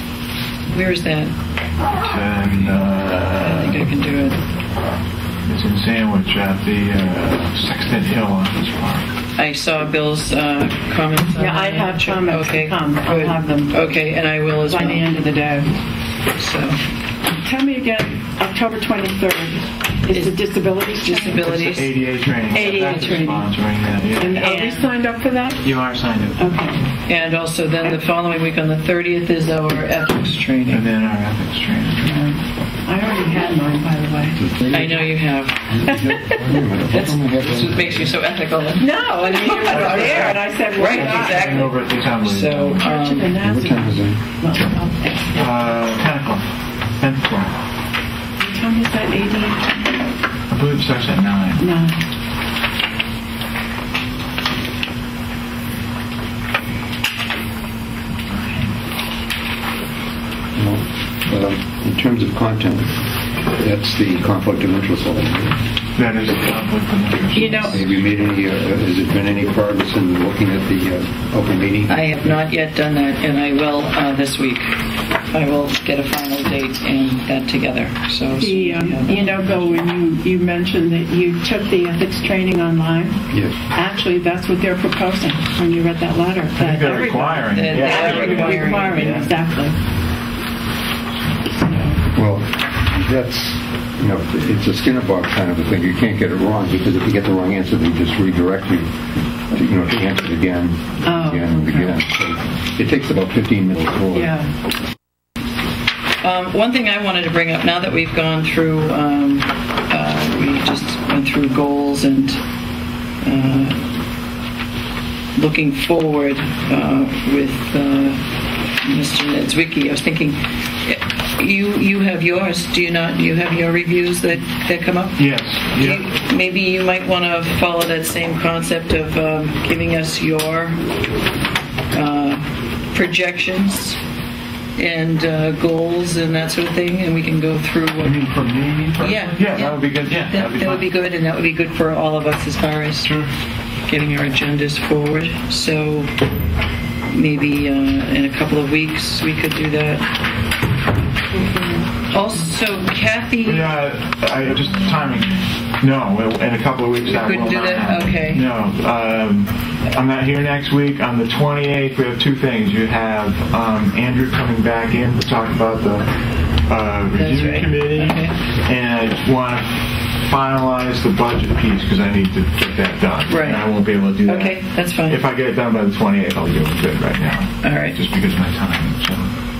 Where is that? uh, And I think I uh, can do it. it's in Sandwich at the uh, Sexton Hill Office Park. I saw Bill's uh, comments. on Yeah, I that. have comments to Okay, come. I'll good. have them. Okay, and I will as by the well. end of the day. So, Tell me again, October 23rd is the disabilities. disabilities. ADA training. ADA That's training. Sponsoring that, And yeah. are we signed up for that? You are signed up. Okay. And also then the following week on the 30th is our ethics And training. then our ethics training. I already had mine, by the way. I know you have. That's, This is what makes you so ethical. No, I mean, you were there, and I said, uh, Right, why not? exactly. And over at the Assembly. So, March of the um, What Nazarene. time is it? Well, okay. Uh, 10 o'clock. 10 o'clock. Tell me, is that I believe it starts at 9. 80? No. No. But um, in terms of content, that's the conflict of interest law. That is the conflict of interest. You know, Have you made any, uh, has there been any progress in looking at the uh, open meeting? I have not yet done that, and I will uh, this week. I will get a final date and that together, so. as soon the, as we have um, that. you know, Bill, when you, you mentioned that you took the ethics training online, Yes. actually, that's what they're proposing when you read that letter. I think that they're everybody- requiring. That- yeah. that- They're Requiring, Requiring, yeah. exactly. Well, that's, you know, it's a skin in a box kind of a thing. You can't get it wrong because if you get the wrong answer, they just redirect you, to, you know, to answer it again, Oh, again, and again. So It takes about 15 minutes more. Yeah, Um, one thing I wanted to bring up now that we've gone through, um, uh, we just went through goals and uh, looking forward uh, with uh, Mr. Nedzwicki. I was thinking, you you have yours, do you not? You have your reviews that, that come up. Yes. Yeah. You- Maybe you might want to follow that same concept of um, giving us your uh, projections and uh, goals and that sort of thing, and we can go through. I What, mean, for me? for- Yeah, Yeah, yeah. that would be good. Yeah. that, that would be good, and that would be good for all of us as far as Sure. getting our agendas forward. So maybe uh, in a couple of weeks we could do that. Also, Kathy. Yeah, I just timing. No, in a couple of weeks. I couldn't will do not that? have it. Okay. No, um, I'm not here next week. On the 28th, we have two things. You have um, Andrew coming back in to talk about the uh, That's review right. committee, Okay. and I want to finalize the budget piece because I need to get that done. Right. And I won't be able to do that. Okay, that's fine. If I get it done by the 28th, I'll do it good right now. All right. Just because of my time. So.